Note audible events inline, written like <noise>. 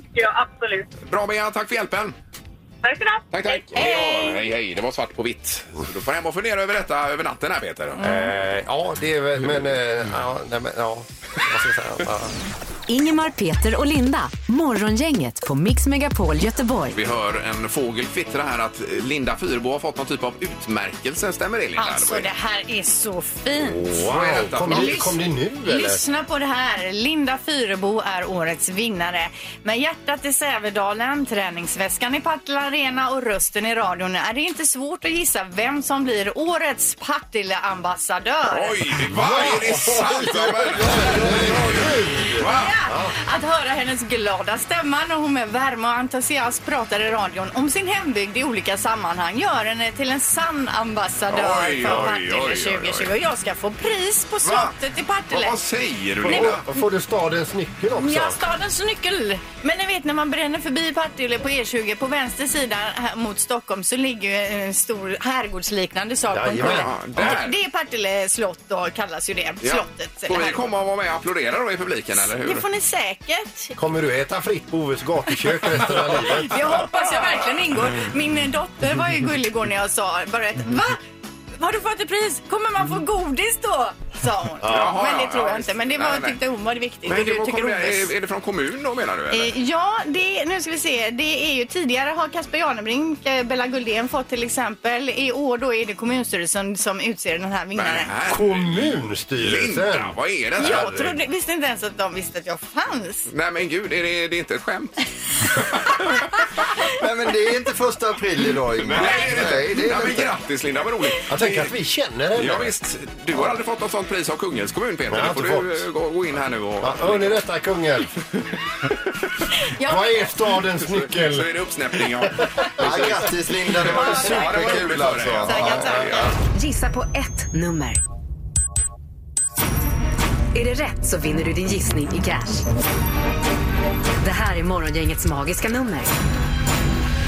Ja, absolut. Bra Bea, tack för hjälpen. Tack för det. Tack, tack. Hej, hej, hej. Det var svart på vitt. Så du får hem och fundera över detta över natten här Peter. Eh, ja, det är väl... Men, eh, ja, nej, men, ja. Vad ska jag säga? Ja. Ingemar, Peter och Linda. Morgongänget på Mix Megapol Göteborg. Vi hör en fågel kvittra här att Linda Fyrbo har fått någon typ av utmärkelse. Stämmer det Linda? Alltså det här är så fint. Wow. Kom det- kom det nu, eller? Lyssna på det här. Linda Fyrebo är årets vinnare. Med hjärtat i Sävedalen, träningsväskan i Partille Arena och rösten i radion är det inte svårt att gissa vem som blir årets Partille-ambassadör. Oj, vad är det sant? Ja, men- Att höra hennes glada stämma när hon med värme och entusiasm pratar i radion om sin hembygd i olika sammanhang gör henne till en sann ambassadör Oj, för oj, Partille oj, oj, oj. 2020. Och jag ska få pris på slottet i Partille. Vad säger du Nej, Linda? Får, får du stadens nyckel också? Ja, stadens nyckel. Men ni vet när man bränner förbi Partille på E20 på vänster sida här mot Stockholm så ligger ju en stor herrgårdsliknande sak på en Jajamän. kulle. Ja, där. Och Det är Partille slott då, kallas ju det. Slottet. Får eller vi komma och vara med och applådera då i publiken eller hur? Det får ni säkert. Kommer du äta fritt på Oves gatukök resten av livet? Jag hoppas jag verkligen ingår. Min eh, dotter var ju gullig igår när jag sa bara ett va? Har du fått ett pris? Kommer man få godis då? Sa hon. Jaha, men det ja, tror ja, jag inte. Men det var, Nej, nej. tyckte hon var viktigt. Men och det du var eh, tycker kommun, hummus. är, är det från kommun då menar du? Eller? Eh, Ja, det, nu ska vi se. Det är ju tidigare har Kasper Janebrink, eh, Bella Guldén fått till exempel. I år då är det kommunstyrelsen som utser den här vinnaren. Kommunstyrelsen! Linda, vad är det här? Jag trodde, visste inte ens att de visste att jag fanns. Nej men gud, är det, det är inte ett skämt? Nej, men det är inte första april idag, Ingmar. Nej, det är det. det ja, är det men inte. grattis Linda, vad roligt. Jag tänker att vi känner henne. Ja, visst, du har aldrig fått något sånt pris av Kungälvs kommun Peter. Nej, Nu jag får har inte du eh, gå, gå in här nu och... Ja, hör ni <laughs> detta, kungen? Vad är stadens nyckel? Så är det uppsnäppning ja. Ja, grattis, Linda. Det var ju Ja, det var roligt superkul för dig, alltså. ja. Tackar, tackar. Gissa på ett nummer. Är det rätt så vinner du din gissning i cash. Det här är Morgongängets magiska nummer.